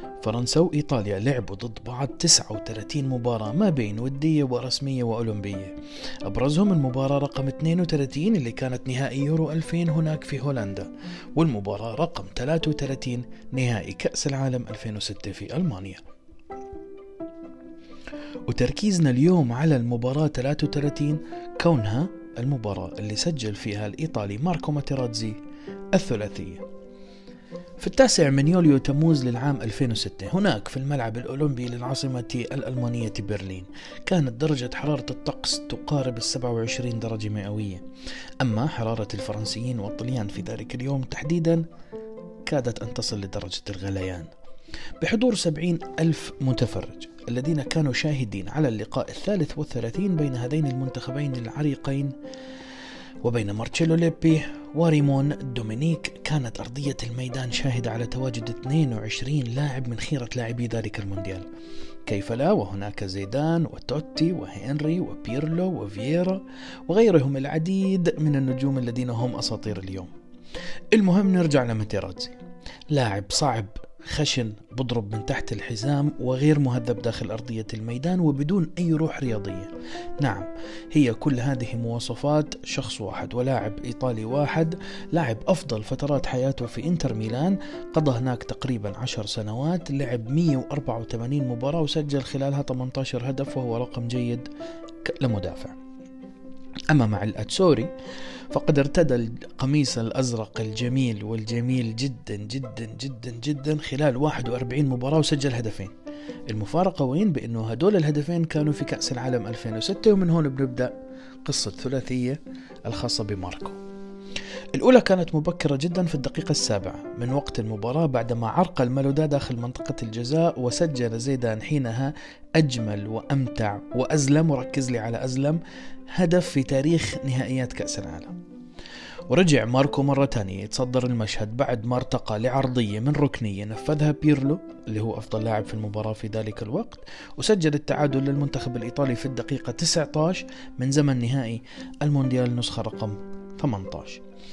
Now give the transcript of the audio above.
فرنسا وإيطاليا لعبوا ضد بعض 39 مباراة ما بين ودية ورسمية وأولمبية. أبرزهم المباراة رقم 32 اللي كانت نهائي يورو 2000 هناك في هولندا والمباراة رقم 33 نهائي كأس العالم 2006 في ألمانيا. وتركيزنا اليوم على المباراة 33 كونها المباراة اللي سجل فيها الإيطالي ماركو ماتيراتزي الثلاثية. في التاسع من يوليو تموز للعام 2006 هناك في الملعب الأولمبي للعاصمة الألمانية برلين كانت درجة حرارة الطقس تقارب ال 27 درجة مئوية. أما حرارة الفرنسيين والطليان في ذلك اليوم تحديدا كادت أن تصل لدرجة الغليان. بحضور سبعين ألف متفرج الذين كانوا شاهدين على اللقاء الثالث والثلاثين بين هذين المنتخبين العريقين وبين مارتشيلو ليبي وريمون دومينيك كانت أرضية الميدان شاهدة على تواجد 22 لاعب من خيرة لاعبي ذلك المونديال. كيف لا؟ وهناك زيدان وتوتي وهنري وبيرلو وفييرا وغيرهم العديد من النجوم الذين هم أساطير اليوم. المهم نرجع لماتيراتزي لاعب صعب خشن بضرب من تحت الحزام وغير مهذب داخل أرضية الميدان وبدون أي روح رياضية. نعم هي كل هذه مواصفات شخص واحد ولاعب إيطالي واحد لاعب أفضل فترات حياته في إنتر ميلان قضى هناك تقريبا عشر سنوات لعب 184 مباراة وسجل خلالها 18 هدف وهو رقم جيد لمدافع. أما مع الأتسوري فقد ارتدى القميص الأزرق الجميل والجميل جدا جدا جدا جدا خلال 41 مباراة وسجل هدفين. المفارقة وين؟ بأنه هدول الهدفين كانوا في كأس العالم 2006 ومن هون بنبدأ قصة ثلاثية الخاصة بماركو. الأولى كانت مبكرة جدا في الدقيقة السابعة من وقت المباراة بعدما عرقل مالودا داخل منطقة الجزاء وسجل زيدان حينها أجمل وأمتع وأزلم وركز لي على أزلم هدف في تاريخ نهائيات كأس العالم. ورجع ماركو مرة تانية يتصدر المشهد بعد ما ارتقى لعرضية من ركنية نفذها بيرلو اللي هو أفضل لاعب في المباراة في ذلك الوقت وسجل التعادل للمنتخب الإيطالي في الدقيقة 19 من زمن نهائي المونديال نسخة رقم 18